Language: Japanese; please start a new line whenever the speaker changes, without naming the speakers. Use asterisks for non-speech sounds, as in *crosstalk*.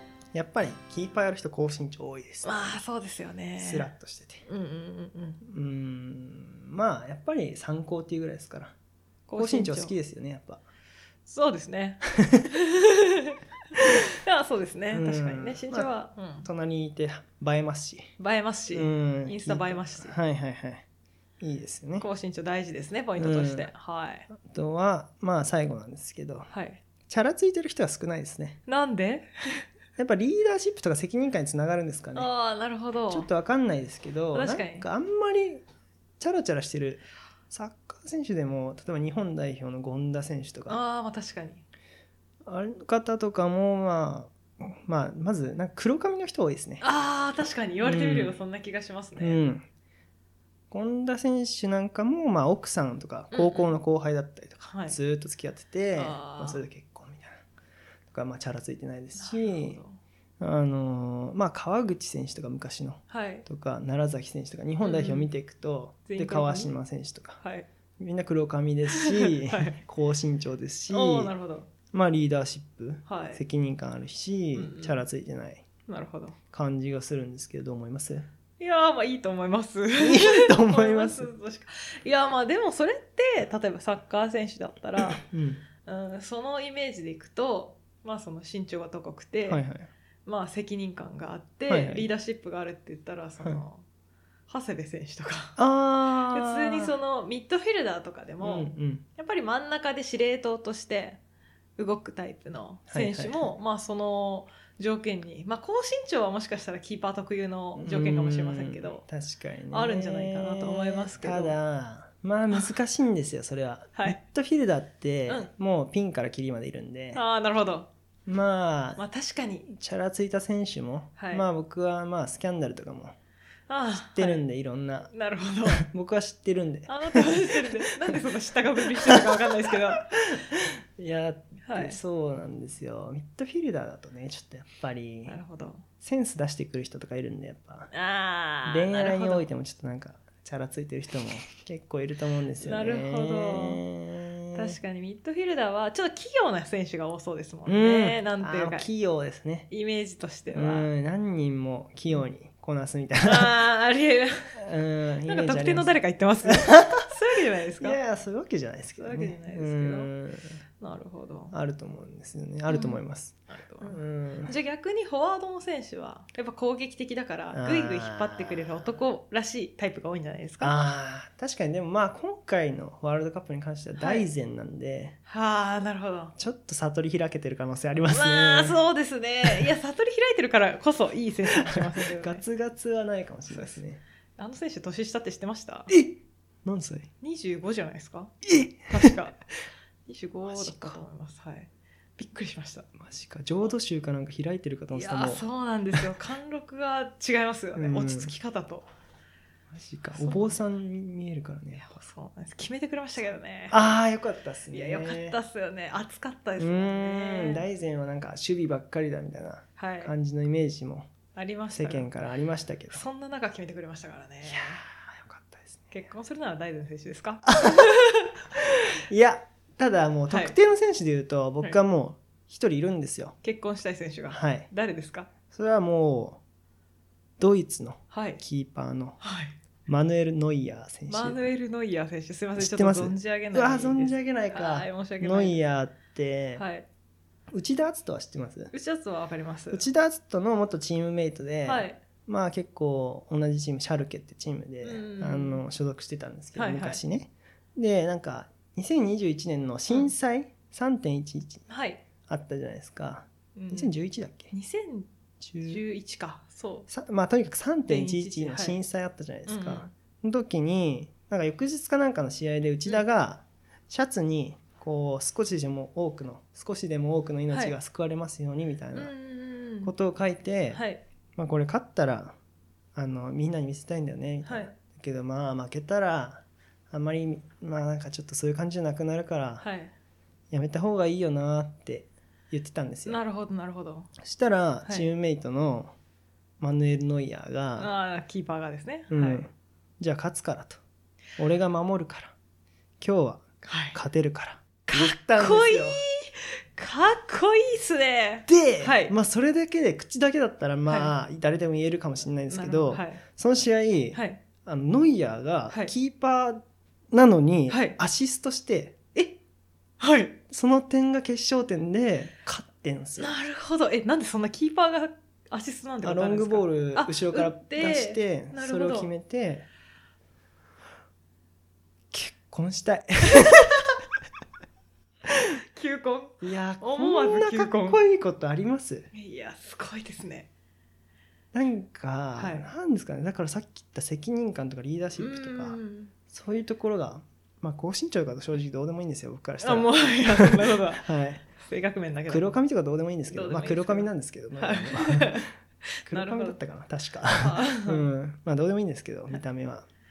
やっぱりキーパーやる人高身長多いです、
まあそうですよね。
スラッとしてて。
うんうんうんうん。
うんまあやっぱり参考っていうぐらいですから高身長好きですよねやっぱ。
そうです
*laughs*
ね。いやそうですね。
うん
確かにね身長は、
隣にいて映えますし、
うん、映えますし、
うん
インスタ映えますし
はいはいはいいいですよね
高身長大事ですねポイントとして、
うん
はい
あとはまあ最後なんですけど
はい。
チャラついてる人は少ないですね
なんで？
やっぱリーダーシップとか責任感につながるんですかね
ああなるほど。
ちょっとわかんないですけど
確かに
なんかあんまりチャラチャラしてるサッカー選手でも例えば日本代表の権田選手とか
ああまあ確かに。
あの方とかも、まあ、まあまずなんか黒髪の人多いですね。
ああ確かに言われてみれば
うん
そんな気がします
う
ね。
ん権田選手なんかも、まあ、奥さんとか高校の後輩だったりとか、
はい。
ずーっと付き合ってて、
あー
まあ、それで結婚みたいなとか、まあ、チャラついてないです
なるほ
し
ど、
あのーまあ、川口選手とか昔の
はい
とか楢崎選手とか日本代表見ていくと、
うん
で
全員黒
川
髪
島選手とか
はい。
みんな黒髪ですし、
*laughs* はい
高身長です
*laughs*
し、
おおなるほど。
まあ、リーダーシップ、
はい。
責任感あるし、
うんうん
チャラついてない
なるほど。
感じがするんですけどどう思います
*laughs* いやーまあいいと思います。
いいと *laughs* 思いま
*laughs*
す。
思います確かいやまあでもそれって例えばサッカー選手だったら、
うん、
うん、そのイメージでいくと、まあ、その身長が高くて、
はいはい、
まあ、責任感があって、
はいはい
リーダーシップがあるって言ったらその、長谷部選手とか。
あ
普
ー
通にそのミッドフィルダーとかでも、
うんうん、
やっぱり真ん中で司令塔として動くタイプの選手
はいは
も、まあその条件に、まあ、高身長はもしかしたらキーパー特有の条件かもしれませんけど、
う確かにね
あるんじゃないかなと思いますけど
ただまあ難しいんですよそれは、
*laughs* はい
ミッドフィルダーって、
うん
もうピンからキリまでいるんで
ああなるほど
まあ
まあ確かに
チャラついた選手も、
はい
まあ僕はまあスキャンダルとかも
ああ
知ってる
は
んで、い、ろんない *laughs*
なるほど
僕は知ってるんで
あなたは知ってるんでなんでそんな知ったかぶりしてるのかわかんないですけ
*laughs*
どはい
や、そうなんですよミッドフィルダーだとねちょっとやっぱり
なるほど
センス出してくる人とかいるんでやっぱ
ああ
恋愛におい
て
てもちょっとなんかチャラついてる人も結構いると思うんですよ
な
ね
るほ
ど
確かにミッドフィルダーはちょっと器用な選手が多そうですもんね、なんていう
あ
か
ー器用ですね
イメージとして
う
は、
ん何人も器用にこなすみたいな
ああありえ
うんイメージあり
なんか
ます *laughs*
特定の誰か言ってますねそれけじゃないです
い
か。
やいやそういうわけじゃないですけど、ね、
そういうわけじゃないですけど
すけ
なるほど。
あると思うんですよねあると思います、
なるほ
う
ど
ん
じゃあ逆にフォワードの選手はやっぱ攻撃的だからぐいぐい引っ張ってくれる男らしいタイプが多いんじゃないですか。
あー確かにでもまあ今回のワールドカップに関しては大善なんで、
はあなるほど。
ちょっと悟り開けてる可能性ありますね、
まあそうですね。いや悟り開いてるからこそいい選手かもしれませんけどね、
*laughs* ガツガツはないかもしれないですね
あの選手年下って知ってました
え何歳
?25 じゃないですか
え
確か。25 *laughs*
マ
だ
ジ
っ
か
たと思います。はい。びっくりしました。
マジか浄土宗かなんか開いてるかと
い
思って
や
たも
ー
う
そうなんですよ。貫禄が違いますよね。
うん
落ち着き方と。
マジか
そう
お坊さんに見えるから
いや
ね
そうなんです。決めてくれましたけどね。
ああよかったっすね
いやよかったっすよね。暑かったです
う
もん
ーん
ね。
大善はなんか守備ばっかりだみたいな
はい。
感じのイメージも
ありまし
世
たが
間からありましたけど、
そんな中決めてくれましたからね
いやーよかったですね
結婚するなら大事の選手ですか
いやただもう
はい
特定の選手でいうと、僕はもう一人いるんですよ
結婚したい選手が
はい、
誰ですか
それはもうドイツの
はい
キーパーの
はい
マヌエル・ノイヤー選手
マヌエル・ノイヤー選手すみません
知
ち
っ
ょってと
ます
存じ上げ
うわ
ないです
存じ上げないか
はい申し訳な
ノ
い
イヤーって、
はい
内田篤人は知ってます
うちやつはわかります
内田篤人の元チームメイトで、
はい
まあ結構同じチームシャルケってチームで、
うん
あの所属してたんですけど、
はいはい
昔ねでなんか2021年の震災3.11
はい
あったじゃないですか、
うん
2011だっけ
2011
10
かそ
さまあとにかく3.11
3.11
の震災あったじゃないですか、
はいうんうん
その時になんか翌日かなんかの試合で内田がシャツにこう少しでも多くの少しでも多くの命が救われますようにみたいう
う
なんことを書いて、
はい
まあ、これ勝ったらあのみんなに見せたいんだよねみたいな
はい
だけどまあ負けたらあんまりまあなんかちょっとそういう感じじゃなくなるから
はい
やめた方がいいよなって言ってたんですよ
なるほどなるほど
そしたら
い
チームメイトのマヌエル・ノイヤーが、
ああーキーパーがですね
うん
はい
じゃあ勝つからと俺が守るから今日は
はい
勝てるからか
っこいいかっこいいっすね
で、
はい
まあ、それだけで口だけだったらまあ、誰でも言えるかもしれないですけ
な
ど
るほはい
その試合、
はい
あのノイヤーが
はい
キーパーなのに
はい
アシストして、
はい
その点が決勝点で勝ってんすよ。
なるほど。え、なんでそんなキーパーがアシストなんて
あ
こと
ロ
ある
ン
んです
グ
か
ボール
あ
後ろから
打って
出して
なる
そ
ほど
れを決めて結婚したい
球根
い *laughs* やー
思わず
こんなか
求婚
っこいいことあります
いや、すごいですね。
なんか、
い
なんですかねだからさっき言った責任感とかリーダーシップとか
うん
そういうところがまあ高身長とか正直どうでもいいんですよ僕からした
あ、
ら
もう、 *laughs* いや、そんなことは。
はい、
性格面だけど。
黒髪とかどうでもいいんですけど
どうで
ま
も
あ
いいですけど
黒髪なんですけど、まあ
はい
*laughs* 黒
なるほ
髪
ど
だったかな確か、
*laughs* あ
うん、まあどうでもいいんですけど見た目は。